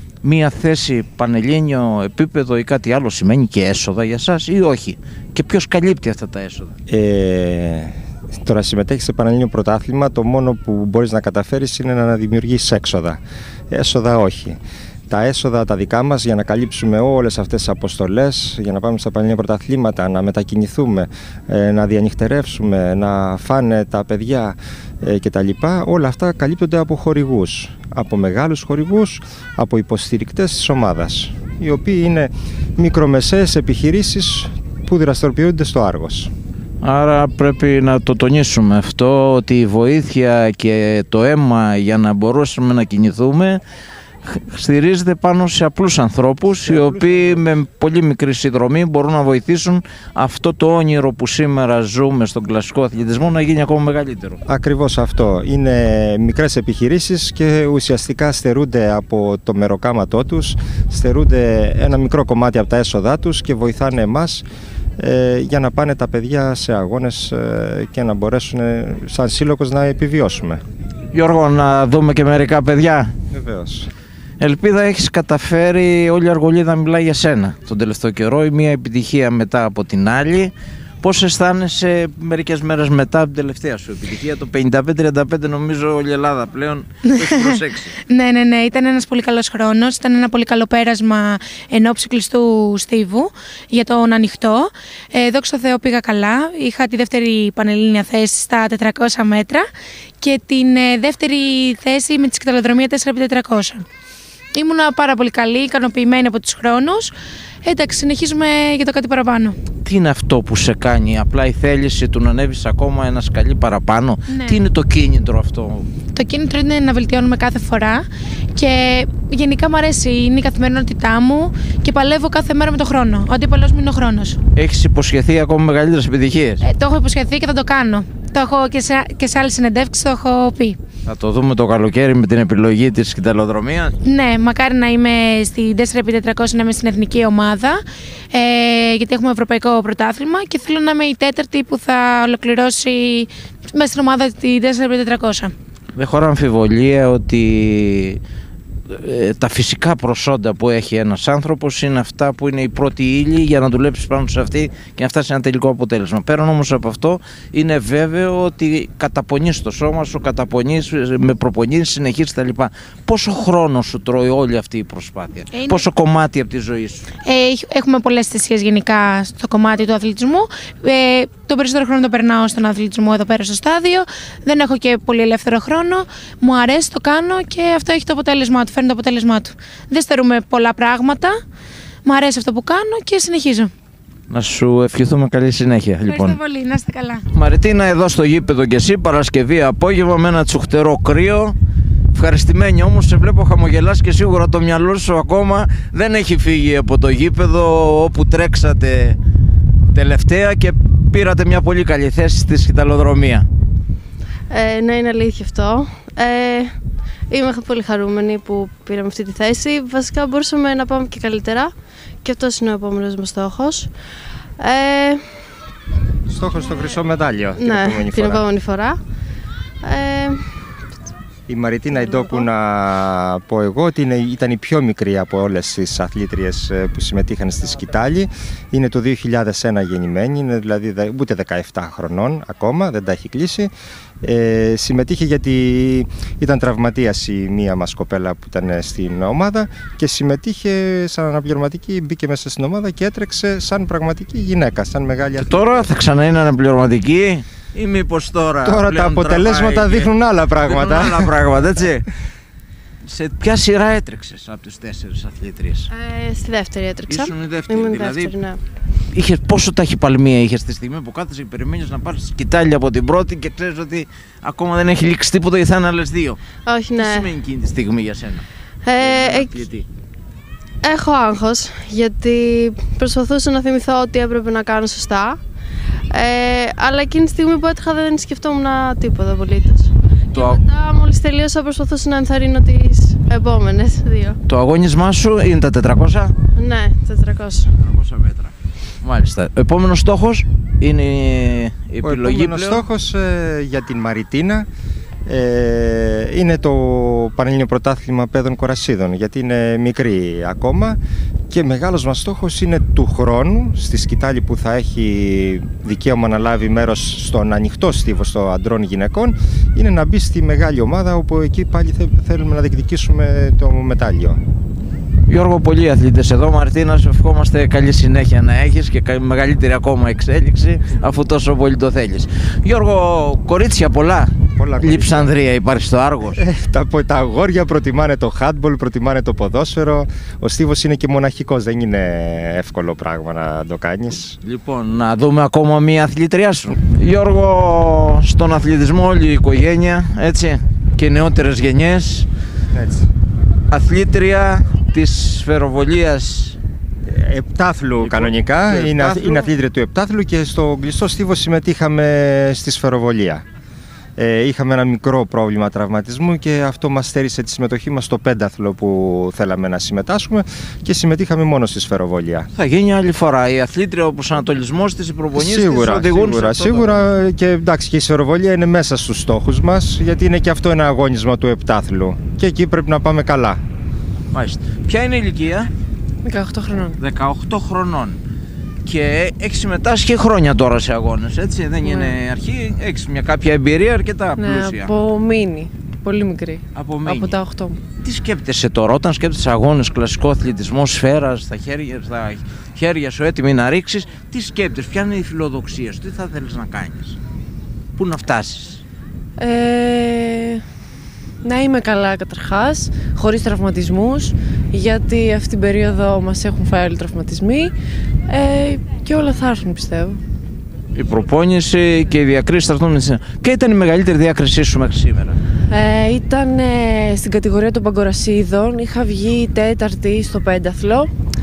μία θέση πανελλήνιο επίπεδο ή κάτι άλλο σημαίνει και έσοδα για σας ή όχι; Και ποιος καλύπτει αυτά τα έσοδα; Ε, τώρα συμμετέχεις σε πανελλήνιο πρωτάθλημα το μόνο που μπορείς να καταφέρεις είναι να δημιουργήσεις έξοδα. Έσοδα όχι τα έσοδα τα δικά μας για να καλύψουμε όλες αυτές τις αποστολές, για να πάμε στα πανελλήνια πρωταθλήματα, να μετακινηθούμε, ε, να διανυχτερεύσουμε, να φάνε τα παιδιά ε, κτλ. Όλα αυτά καλύπτονται από χορηγούς, από μεγάλους χορηγούς, από υποστηρικτές της ομάδας, οι οποίοι είναι μικρομεσαίες επιχειρήσεις που δραστηριοποιούνται στο Άργος. Άρα πρέπει να το τονίσουμε αυτό ότι η βοήθεια και το αίμα για να μπορούσαμε να κινηθούμε στηρίζεται πάνω σε απλούς ανθρώπους οι οποίοι με πολύ μικρή συνδρομή μπορούν να βοηθήσουν αυτό το όνειρο που σήμερα ζούμε στον κλασικό αθλητισμό να γίνει ακόμα μεγαλύτερο. Ακριβώς αυτό. Είναι μικρές επιχειρήσεις και ουσιαστικά στερούνται από το μεροκάματό τους, στερούνται ένα μικρό κομμάτι από τα έσοδά τους και βοηθάνε εμάς ε, για να πάνε τα παιδιά σε αγώνες ε, και να μπορέσουν σαν σύλλογος να επιβιώσουμε. Γιώργο, να δούμε και μερικά παιδιά. Βεβαίως. Ελπίδα έχεις καταφέρει, όλη η Αργολίδα μιλάει για σένα τον τελευταίο καιρό, η μία επιτυχία μετά από την άλλη. Πώς αισθάνεσαι μερικές μέρες μετά από την τελευταία σου επιτυχία, το 55-35 νομίζω όλη η Ελλάδα πλέον το έχει προσέξει. ναι, ναι, ναι, ήταν ένας πολύ καλός χρόνος, ήταν ένα πολύ καλό πέρασμα εν ώψη κλειστού στίβου για τον ανοιχτό. Ε, δόξα Θεώ πήγα καλά, είχα τη δεύτερη πανελλήνια θέση στα 400 μέτρα και την ε, δεύτερη θέση με τη σκηταλοδρομία 4x400. Ήμουνα πάρα πολύ καλή, ικανοποιημένη από τους χρόνους. Εντάξει, συνεχίζουμε για το κάτι παραπάνω. Τι είναι αυτό που σε κάνει, απλά η θέληση του να ανέβεις ακόμα ένα σκαλί παραπάνω; Ναι. Τι είναι το κίνητρο αυτό; Το κίνητρο είναι να βελτιώνουμε κάθε φορά και γενικά μου αρέσει, είναι η καθημερινότητά μου και παλεύω κάθε μέρα με το χρόνο. Ό,τι παλαιό μου είναι ο χρόνος. Έχεις υποσχεθεί ακόμα μεγαλύτερες επιτυχίες; Ε, το έχω υποσχεθεί και θα το κάνω. Το έχω και σε, και σε άλλε συνεντεύξει το έχω πει. Θα το δούμε το καλοκαίρι με την επιλογή της κοιταλοδρομία. Ναι, μακάρι να είμαι στη 4x400 να είμαι στην εθνική ομάδα. Ε, γιατί έχουμε ευρωπαϊκό πρωτάθλημα και θέλω να είμαι η τέταρτη που θα ολοκληρώσει μέσα στην ομάδα τη 4x400. Δεν χωρά αμφιβολία ότι ε, τα φυσικά προσόντα που έχει ένας άνθρωπος είναι αυτά που είναι η πρώτη ύλη για να δουλέψεις πάνω σε αυτή και να φτάσεις σε ένα τελικό αποτέλεσμα. Πέραν όμως από αυτό είναι βέβαιο ότι καταπονείς το σώμα σου, καταπονείς με προπονήσεις, συνεχίσεις κτλ. Πόσο χρόνος σου τρώει όλη αυτή η προσπάθεια, Είναι- πόσο κομμάτι από τη ζωή σου; Ε, έχουμε πολλές θυσίες γενικά στο κομμάτι του αθλητισμού. Ε, το περισσότερο χρόνο το περνάω στον αθλητισμό εδώ πέρα στο στάδιο. Δεν έχω και πολύ ελεύθερο χρόνο. Μου αρέσει, το κάνω και αυτό έχει το αποτέλεσμά του. Φέρνει το αποτέλεσμά του. Δεν στερούμε πολλά πράγματα. Μου αρέσει αυτό που κάνω και συνεχίζω. Να σου ευχηθούμε καλή συνέχεια Ευχαριστώ λοιπόν. πολύ. Να είστε καλά. Μαριτίνα εδώ στο γήπεδο και εσύ Παρασκευή απόγευμα με ένα τσουχτερό κρύο Ευχαριστημένη όμως σε βλέπω χαμογελάς και σίγουρα το μυαλό σου ακόμα δεν έχει φύγει από το γήπεδο όπου τρέξατε τελευταία και πήρατε μια πολύ καλή θέση στη σκηταλοδρομία. Ε, ναι, είναι αλήθεια αυτό. Ε, είμαι πολύ χαρούμενη που πήραμε αυτή τη θέση. Βασικά μπορούσαμε να πάμε και καλύτερα και αυτός είναι ο επόμενος μου στόχος. Ε, Στόχος στο χρυσό μετάλλιο την ναι, επόμενη την φορά. επόμενη φορά. Ε, Η Μαριτίνα Ιντόκου να πω εγώ ότι είναι, ήταν η πιο μικρή από όλες τις αθλήτριες ε, που συμμετείχαν στη Σκητάλη. Είναι το 2001 γεννημένη, είναι δηλαδή δε- ούτε 17 χρονών ακόμα, δεν τα έχει κλείσει. Ε, συμμετείχε γιατί ήταν τραυματίας η μία μας κοπέλα που ήταν στην ομάδα και συμμετείχε σαν αναπληρωματική, μπήκε μέσα στην ομάδα και έτρεξε σαν πραγματική γυναίκα, σαν μεγάλη Και αθλήτρια. τώρα θα ξανά είναι αναπληρωματική; Ή μήπως τώρα Τώρα τα πλέον αποτελέσματα τραβάει και- δείχνουν άλλα πράγματα. Δείχνουν άλλα πράγματα έτσι. Σε ποια σειρά έτρεξες από τις τέσσερις αθλήτριες; ε, στη δεύτερη έτρεξα. Ήσουν η δεύτερη, Ήμουν η δηλαδή δεύτερη, ναι. Είχες, πόσο ταχυπαλμία είχες τη στιγμή που κάθεσαι και περιμένεις να πάρεις σκητάλια από την πρώτη και ξέρεις ότι ακόμα δεν έχει λήξει τίποτα ή θα είναι άλλες δύο; Όχι, ναι. Τι σημαίνει εκείνη τη στιγμή για σένα. Ε, Ε, εκ- έχω άγχος γιατί προσπαθούσα να θυμηθώ ότι έπρεπε να κάνω σωστά. Ε, αλλά εκείνη τη στιγμή που έτυχα δεν σκεφτόμουν τίποτα απολύτως. Το, Και μετά μόλις τελείωσα προσπαθούσα να ενθαρρύνω τις επόμενες δύο. το αγώνισμά σου είναι τα 400, 400 Ναι, 400. μέτρα. Μάλιστα. Ο επόμενος στόχος είναι η Ο επιλογή επόμενος πλέον. στόχος ε, για την Μαριτίνα ε, είναι το Πανελλήνιο Πρωτάθλημα Παιδών Κορασίδων γιατί είναι μικρή ακόμα και μεγάλος μας στόχος είναι του χρόνου στη σκητάλη που θα έχει δικαίωμα να λάβει μέρος στον ανοιχτό στίβο στο αντρών γυναικών είναι να μπει στη μεγάλη ομάδα όπου εκεί πάλι θε- θέλουμε να διεκδικήσουμε το μετάλλιο. Γιώργο, πολλοί αθλητές εδώ. Μαρτίνας, σου ευχόμαστε καλή συνέχεια να έχεις και κα- μεγαλύτερη ακόμα εξέλιξη αφού τόσο πολύ το θέλεις. Γιώργο, κορίτσια πολλά. Πολλά κορίτσια. Λιψανδρία υπάρχει στο Άργος. Ε, τα, τα αγόρια προτιμάνε το handball, προτιμάνε το ποδόσφαιρο. Ο στίβος είναι και μοναχικός, δεν είναι εύκολο πράγμα να το κάνεις. Λοιπόν, να δούμε ακόμα μία αθλήτριά σου. Γιώργο, στον αθλητισμό όλη η οικογένεια, έτσι, και οι νεότερες γενιές. Έτσι. Αθλήτρια της σφαιροβολίας Επτάθλου Λοιπόν, κανονικά, του είναι, αθ- επτάθλου. είναι αθλήτρια του επτάθλου και στο κλειστό στίβο συμμετείχαμε στη σφαιροβολία. Ε, είχαμε ένα μικρό πρόβλημα τραυματισμού και αυτό μας στέρισε τη συμμετοχή μας στο πένταθλο που θέλαμε να συμμετάσχουμε και συμμετείχαμε μόνο στη σφαιροβολία. θα γίνει άλλη φορά. Η αθλήτρια, ο προσανατολισμός της, οι προπονήσεις της Σίγουρα, οδηγούν σίγουρα, σε αυτό το- σίγουρα και εντάξει και η σφαιροβολία είναι μέσα στους στόχους μας γιατί είναι και αυτό ένα αγώνισμα του επτάθλου και εκεί πρέπει να πάμε καλά. Μάλιστα. Ποια είναι η ηλικία; 18 χρονών. 18 χρονών. Και έχεις συμμετάσχει χρόνια τώρα σε αγώνες, έτσι. Δεν Ναι. είναι αρχή. Έχεις μια κάποια εμπειρία αρκετά Ναι, πλούσια. από μίνι. Πολύ μικρή. Από Από μήνυ. τα 8 μου. Τι σκέπτεσαι τώρα, όταν σκέπτεσαι αγώνες, κλασικό αθλητισμός, σφαίρας στα χέρια, στα χέρια σου έτοιμη να ρίξεις, τι σκέπτεσαι, ποια είναι η φιλοδοξία σου, τι θα θέλεις να κάνεις, Πού να φτάσεις; Ε, να είμαι καλά καταρχάς, χωρίς τραυματισμούς, γιατί αυτή την περίοδο μας έχουν φάει όλοι τραυματισμοί ε, και όλα θα έρθουν πιστεύω. Η προπόνηση και οι διακρίσεις θα έρθουν. με τη- Ποια ήταν η μεγαλύτερη διάκρισή σου μέχρι σήμερα, Ε, ήταν ε, στην κατηγορία των παγκορασίδων, είχα βγει τέταρτη στο πένταθλο,